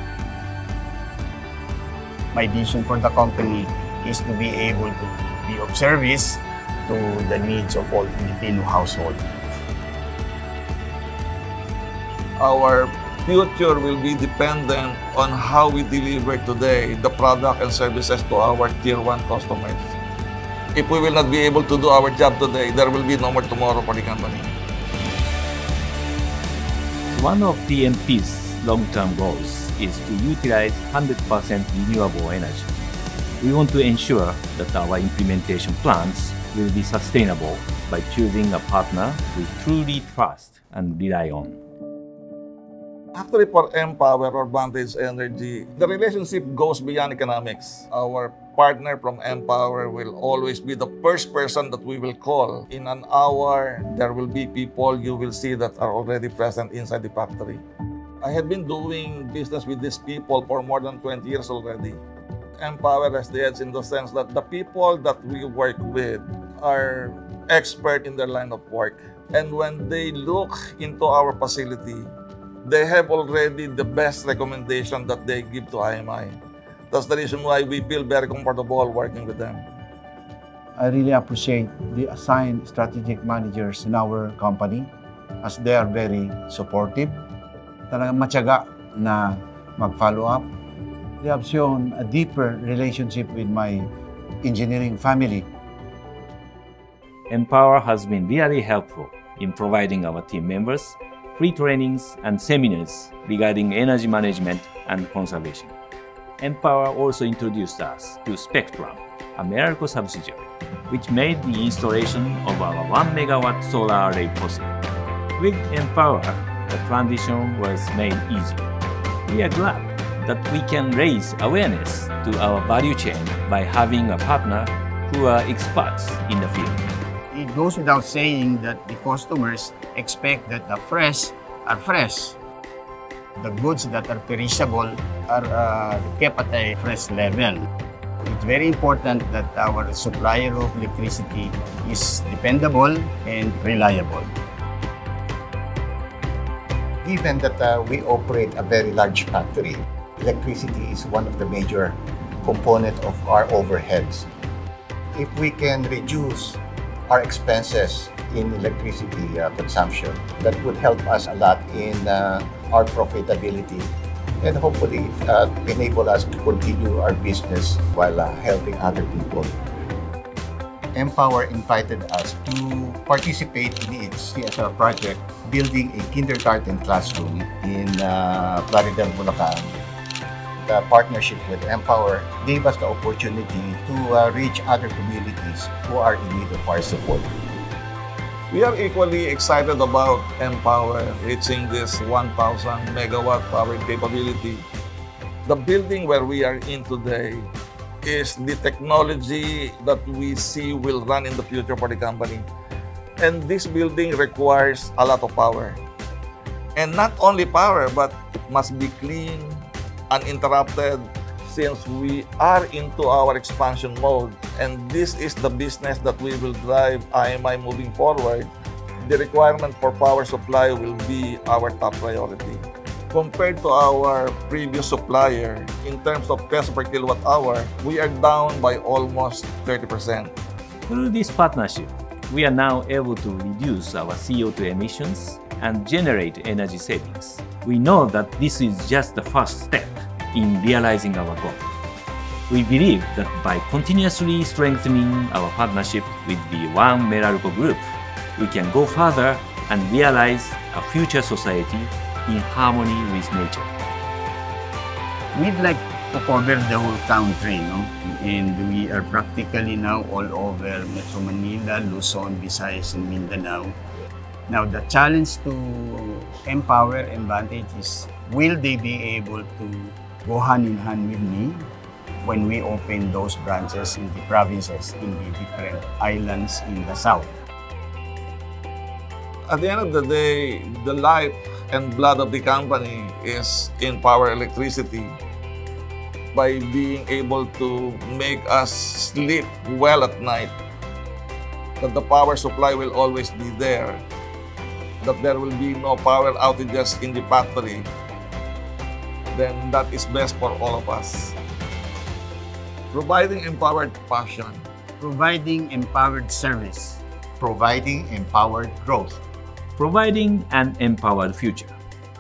My vision for the company is to be able to be of service to the needs of all Filipino households. Our future will be dependent on how we deliver today the product and services to our tier 1 customers. If we will not be able to do our job today, there will be no more tomorrow for the company. One of TMP's long-term goals is to utilize 100% renewable energy. We want to ensure that our implementation plans will be sustainable by choosing a partner we truly trust and rely on. For MPower or Vantage Energy, the relationship goes beyond economics. Our partner from MPower will always be the first person that we will call. In an hour, there will be people you will see that are already present inside the factory. I have been doing business with these people for more than 20 years already. MPower has the edge in the sense that the people that we work with are expert in their line of work. And when they look into our facility, they have already the best recommendation that they give to IMI. That's the reason why we feel very comfortable working with them. I really appreciate the assigned strategic managers in our company as they are very supportive. Talagang matyaga na mag-follow up. They have shown a deeper relationship with my engineering family. Empower has been really helpful in providing our team members free trainings and seminars regarding energy management and conservation. MPower also introduced us to Spectrum, a Meralco subsidiary, which made the installation of our 1 megawatt solar array possible. With MPower, the transition was made easy. We are glad that we can raise awareness to our value chain by having a partner who are experts in the field. It goes without saying that the customers expect that the fresh are fresh. The goods that are perishable are uh, kept at a fresh level. It's very important that our supplier of electricity is dependable and reliable. Given that uh, we operate a very large factory, electricity is one of the major component of our overheads. If we can reduce our expenses in electricity uh, consumption. That would help us a lot in uh, our profitability and hopefully uh, enable us to continue our business while uh, helping other people. Empower invited us to participate in its CSR project, building a kindergarten classroom in uh, Plaridel, Bulacan the partnership with MPower gave us the opportunity to uh, reach other communities who are in need of our support. We are equally excited about MPower reaching this 1,000 megawatt power capability. The building where we are in today is the technology that we see will run in the future for the company. And this building requires a lot of power. And not only power, but must be clean, uninterrupted since we are into our expansion mode and this is the business that we will drive IMI moving forward, the requirement for power supply will be our top priority. Compared to our previous supplier, in terms of peso per kilowatt hour, we are down by almost 30%. Through this partnership, we are now able to reduce our CO2 emissions and generate energy savings. We know that this is just the first step in realizing our goal. We believe that by continuously strengthening our partnership with the One Meralco Group, we can go further and realize a future society in harmony with nature. We'd like to cover the whole country, no? And we are practically now all over Metro Manila, Luzon, Visayas, and Mindanao. Now, the challenge to MPower and Vantage is, will they be able to go hand in hand with me when we open those branches in the provinces, in the different islands in the south. At the end of the day, the life and blood of the company is in power electricity. By being able to make us sleep well at night, that the power supply will always be there, that there will be no power outages in the factory, then that is best for all of us. Providing empowered passion, Providing empowered service. providing empowered growth. Providing an empowered future.